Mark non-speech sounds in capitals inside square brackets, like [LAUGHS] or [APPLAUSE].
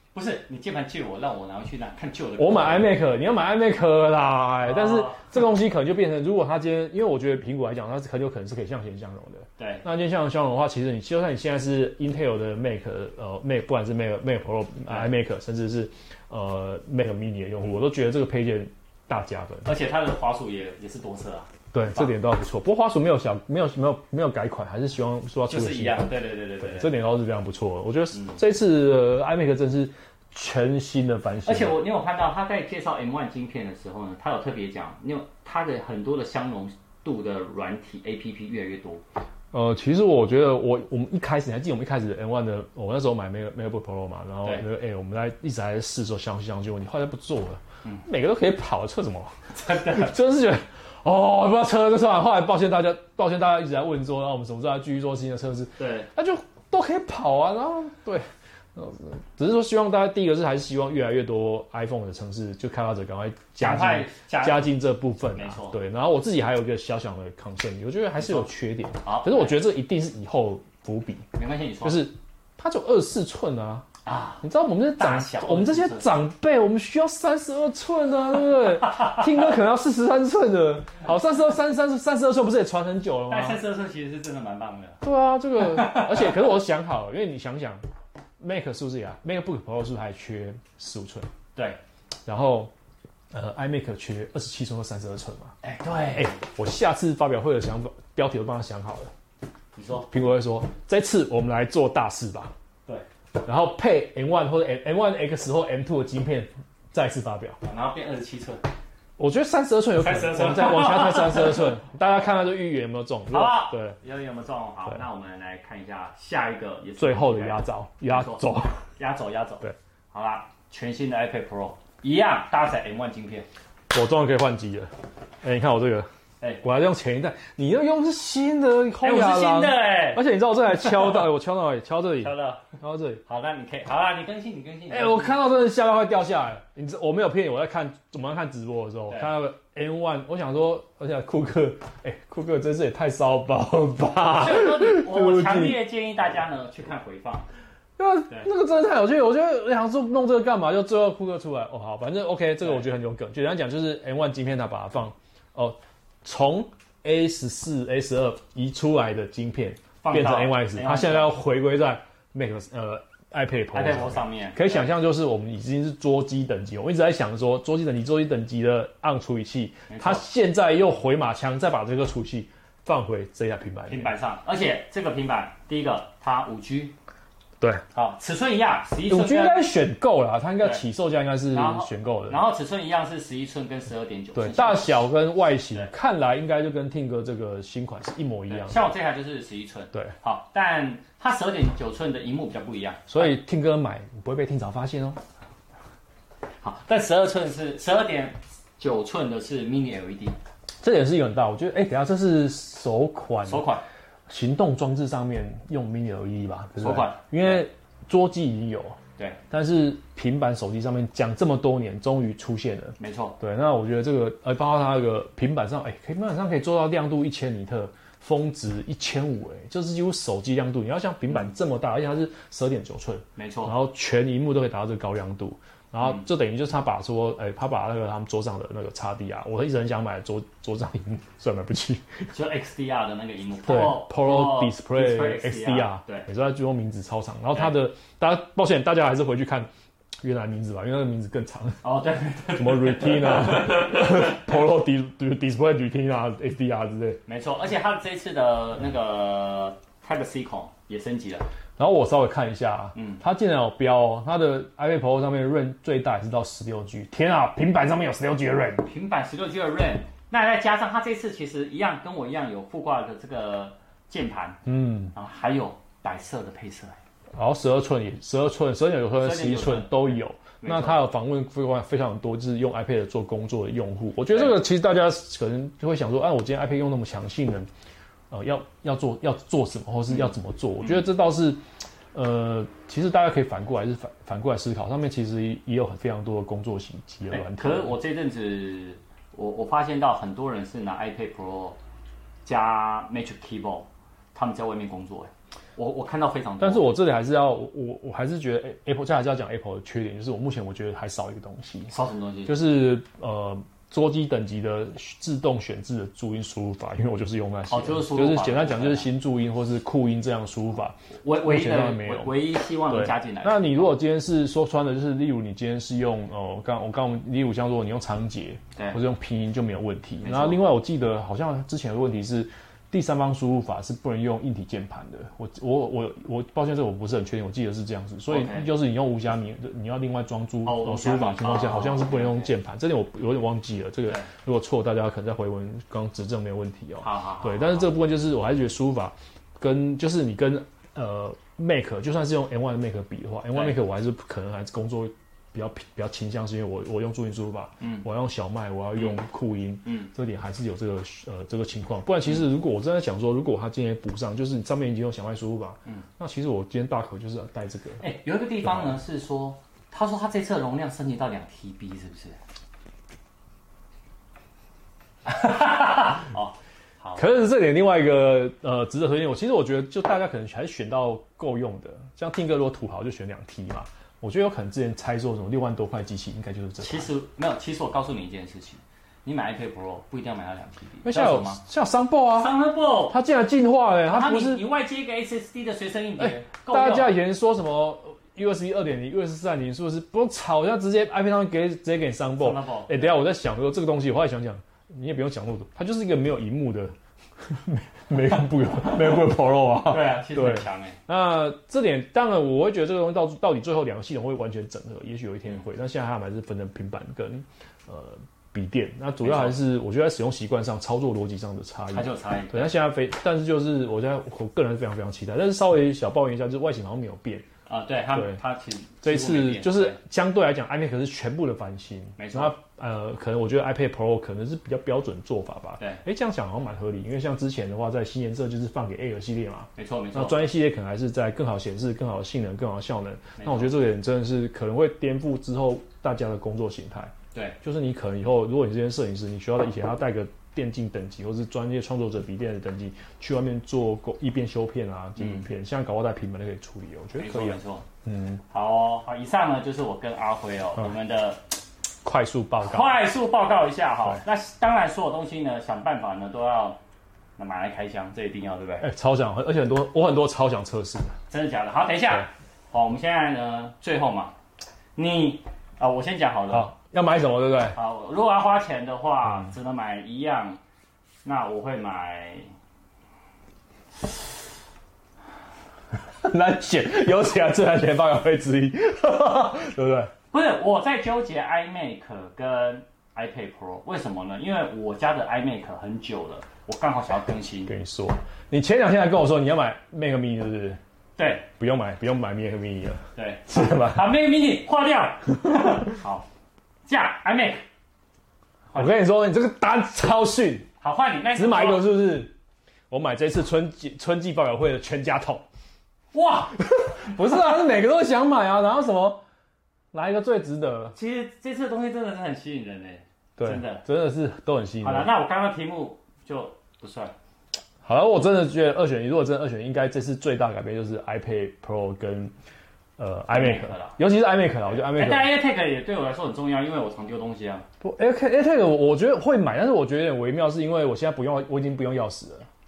不是你键盘借我，让我拿回去拿看旧的。我买 iMac，你要买 iMac 啦、哎哦但是这个东西可能就变成，如果它今天，因为我觉得苹果来讲，它是很有可能是可以向前相容的。对那今天向前相容的话，其实你就算你现在是 Intel 的 Mac，呃，Mac 不管是 Mac Mac Pro、对 iMac，甚至是呃 Mac Mini 的用户，我都觉得这个配件大加分。而且它的滑鼠也也是多色啊，对，这点倒不错。不过花鼠没有小，没有没有没有改款，还是希望说要出就个是一新样。对对对对对对，对。这点倒是非常不错。我觉得这次、呃 iMac 真是全新的翻新，而且我你有看到他在介绍 M1 晶片的时候呢，他有特别讲，因为它的很多的相容度的软体 APP 越来越多。呃，其实我觉得我我们一开始，你还记得我们一开始 N One 的，我那时候买 Mac MacBook Pro 嘛，然后对那个哎、我们在一直还在试说相相机问题，后来不做了，嗯每个都可以跑，[LAUGHS] 测什么？ [LAUGHS] 真的，真是觉得哦，不知道测这测完，后来抱歉大家，抱歉大啊家一直在问说，那我们什么时候要继续做新的测试？对，那就都可以跑啊，然后对，只是说希望大家第一个是还是希望越来越多 iPhone 的城市就开发者赶快加加进快加加进这部分没啊错，对。然后我自己还有一个小小的 concern，我觉得还是有缺点，好，可是我觉得这一定是以后伏笔，没关系，你说就是它就二十四寸啊，哦啊，你知道我们这些大小长，我们这些是不是长辈，我们需要三十二寸啊，对不对？听歌可能要四十三寸的，好，三十二、三三、三十二寸不是也传很久了但吗三？十二寸其实是真的蛮棒的，对啊，这个，而且可是我想好了，因为你想想，Mac 是不是也啊，MacBook Pro 是不是还缺十五寸？对，然后，呃，iMac 缺二十七寸或三十二寸嘛？哎哎、对，我下次发表会的想法标题都帮他想好了。你说苹果会说：“这次我们来做大事吧。”对，然后配 M One 或者 M M One X 或 M Two 的晶片再次发表。然后变二十七寸，我觉得三十二寸有可能， 32寸我们再往下看三十二寸， [LAUGHS] 大家看看这预言有没有中？好啊对，有有没有中？好，对那我们来看一下下一个，也是最后的压轴，压没轴错。压轴压轴，对，好啦，全新的 iPad Pro 一样搭载 M1 晶片，我终于可以换机了。哎、你看我这个，哎我还是用前一代，你要用的是新的哎，空我雅是新郎的，哎，而且你知道我这还敲到，哎我敲到哪里？敲这里，好了，敲到这里。好，那你可以，好啦，你更新，你更新，哎、我看到真的下巴快掉下来了。你知我没有骗你，我在看我们在看直播的时候，我对看到个 N One，我想说，而且库克，哎、库克真是也太骚包了吧？所以说你，我对不我起强烈建议大家呢去看回放， [LAUGHS] 那对啊那个真的太有趣，我觉得我想说弄这个干嘛？就最后库克出来，哦好，反正 OK，这个对我觉得很有梗。简单讲就是 N One 晶片它把它放哦，从 A 十四、A 十二移出来的晶片放变成到 N One X，它现在要回归在 Mac 呃 iPad Pro 上 iPad Pro 上面，可以想象，就是我们已经是捉鸡等级。我一直在想说，捉鸡等级、捉鸡等级的 on 处理器，没错它现在又回马枪，再把这个处理器放回这台平板里面。平板上，而且这个平板，第一个它五 G，对，好，尺寸一样，十一我寸觉得应跟，该选购啦，它应该对起售价应该是然后选购的。然后尺寸一样是十一寸跟十二点九，对，大小跟外形对看来应该就跟 Ting 哥这个新款是一模一对样的，像我这台就是十一寸，对，好，但它十二点九寸的荧幕比较不一样，所以 Ting 哥买你不会被 Ting 嫂发现哦。好，但十二寸是十二点九寸的是 Mini E LED 这也是一个很大，我觉得哎，等一下这是首款首款，行动装置上面用 Mini LED 吧，对不对首款因为桌机已经有，对，但是平板手机上面讲这么多年，终于出现了。没错，对，那我觉得这个呃，包括它那个平板上，哎、可以平板上可以做到亮度一千尼特，峰值一千五，哎，就是几乎手机亮度。你要像平板这么大，而且它是十二点九寸，没错然，后全荧幕都可以达到这个高亮度，然嗯后就等于就是他把说，哎、他把那个他们桌上的那个叉 D 啊，我一直很想买的桌桌上荧幕，虽然买不起，就 XDR 的那个荧幕哦对 Pro- ，Pro Pro 哦 Display XDR， XDR，对，也是在中名字超长。然后它的，大家抱歉，大家还是回去看原来名字吧，因为那个名字更 [LAUGHS] 长，哦对，什么 Retina、Pro Dis Display Retina XDR 之类。没错，而且它这次的那个 Type C 孔也升级了，然后我稍微看一下，嗯嗯，它竟然有标、哦，它的 iPad Pro 上面的 RAM 最大也是到十六 G，天啊，平板上面有十六 G 的 RAM，平板十六 G 的 RAM，那再加上它这次其实一样跟我一样有附挂的这个键盘，嗯，然后还有白色的配色，然后十二寸也十二寸、十二点九寸、十一12.9寸寸嗯都有。没错那他有访问非常非常多，就是用 iPad 做工作的用户。我觉得这个其实大家可能就会想说，啊，我今天 iPad 用那么强性能，呃，要要做要做什么，或嗯是要怎么做？我觉得这倒是，呃，其实大家可以反过来是反反过来思考，上面其实也有很非常多的工作型企业哎软体可。是我这阵子，我我发现到很多人是拿 iPad Pro 加 Magic Keyboard，他们在外面工作、哎，我我看到非常多。但是我这里还是要，我我我还是觉得哎 Apple，这还是要讲 Apple 的缺点，就是我目前我觉得还少一个东西，少什么东西？就是呃桌机等级的自动选字的注音输入法，因为我就是用那些，哦就是输入法啊简单讲就是新注音或是酷音这样输入法。唯唯一目前的还没有唯唯一希望能加进来。那你如果今天是说穿的，就是例如你今天是用哦，我刚我刚我们例如像说你用长节对或者用拼音就没有问题。没错然后另外我记得好像之前有个问题是。第三方输入法是不能用硬体键盘的，我我我我抱歉，这我不是很确定，我记得是这样子，所以 OK 就是你用无虾米，你要另外装出哦无哦输虾米入法情况下，哦好像是不能用键盘，这点我有点忘记了，这个对如果错，大家可能再回文刚指正没有问题哦。好好好，对，但是这部分就是我还是觉得输入法跟就是你跟呃 Make 就算是用 M1 的 Make 比的话，M1 对 Make 我还是可能还是工作比较比较倾向是因为我我用注音输入法，嗯，我要用小麦，我要用酷音，嗯，这点还是有这个呃这个情况。不然其实如果我真的想说，如果他今天补上，就是上面已经有小麦输入法，嗯，那其实我今天大可就是要带这个，哎、有一个地方呢是说，他说他这次的容量升级到两 TB，是不是？哦，可是这点另外一个呃值得推荐，我其实我觉得就大家可能还是选到够用的，像听歌如果土豪就选两 T 嘛，我觉得有可能之前猜说什么六万多块机器应该就是这款，其实没有，其实我告诉你一件事情，你买 iPad Pro 不一定要买到两 TB，因为像有吗像有商报啊， ？Thunderbolt，它竟然进化了、它然后不你是哎你外接一个 SSD 的随身硬碟，够大家用。以前说什么 USB 二点零、USB 四点零，是不是不用吵，要直接 iPad 上面给直接给你上报？哎、 Thunderbolt 等一下我在想说这个东西，我后来想想，你也不用想那么多，它就是一个没有荧幕的 [LAUGHS] 没没不没有 Pro 啊。对啊，其实对很强哎、那这点当然，我会觉得这个东西到到底最后两个系统会完全整合，也许有一嗯天会。但现在他们还是分成平板跟呃笔电，那主要还是我觉得在使用习惯上、操作逻辑上的差异它。就有差异。对，那现在非，但是就是我现在我个人非常非常期待，但是稍微小抱怨一下，就是外形好像没有变。啊，对，它对它其实这一几乎没次变就是对相对来讲，iMac 是全部的翻新，没错那呃，可能我觉得 iPad Pro 可能是比较标准做法吧。对哎，这样讲好像蛮合理，因为像之前的话，在新颜色就是放给 Air 系列嘛，没错没那错，专业系列可能还是在更好显示、更好的性能、更好的效能。没错那我觉得这点真的是可能会颠覆之后大家的工作形态。对，就是你可能以后，如果你是间摄影师，你需要以前要带个电竞等级，或是专业创作者笔电的等级，去外面做工一边修片啊、剪影片，像搞不好带平板都可以处理哦，我觉没得错可嗯没以啊。错。嗯，好哦，好，以上呢就是我跟阿辉哦，我们的快速报告。快速报告一下哈对。那当然，所有东西呢，想办法呢都要买来开箱，这一定要对不对？哎、超想，而且很多我很多超想测试的。真的假的？好，等一下对，好，我们现在呢最后嘛，你啊、我先讲好了。好，嗯要买什么，对不对？好，如果要花钱的话，只能买一样，那我会买。 [LAUGHS] 难选，有啊史以来最难选的报告会之一， [LAUGHS] 对不对？不是，我在纠结 iMac 跟 iPad Pro，为什么呢？因为我家的 iMac 很久了，我刚好想要更新。跟你说，你前两天还跟我说你要买 Mac Mini，是不是？对不用买，不用买 Mac Mini 了， [LAUGHS] 对，是吧？把 Mac Mini 划掉。 [LAUGHS] 好，这样 iMac 我跟你说，你这个单超逊，好换你，那只买一个是不是？我买这次春季春季发表会的全家桶，哇！不是啊，是每个都想买啊，然后什么，哪一个最值得？其实这次的东西真的是很吸引人诶。对，真的真的是都很吸引好了，人。那我刚刚题目就不算。好了，我真的觉得二选一，如果真的二选一，应该这次最大改变就是 iPad Pro 跟呃 iMac， iMac 啦尤其是 iMac 啦，我觉得哎 iMac 但 AirTag 也对我来说很重要，因为我常丢东西啊。不 Air Air Tag 我我觉得会买，但是我觉得有点微妙，是因为我现在不用，我已经不用钥匙了，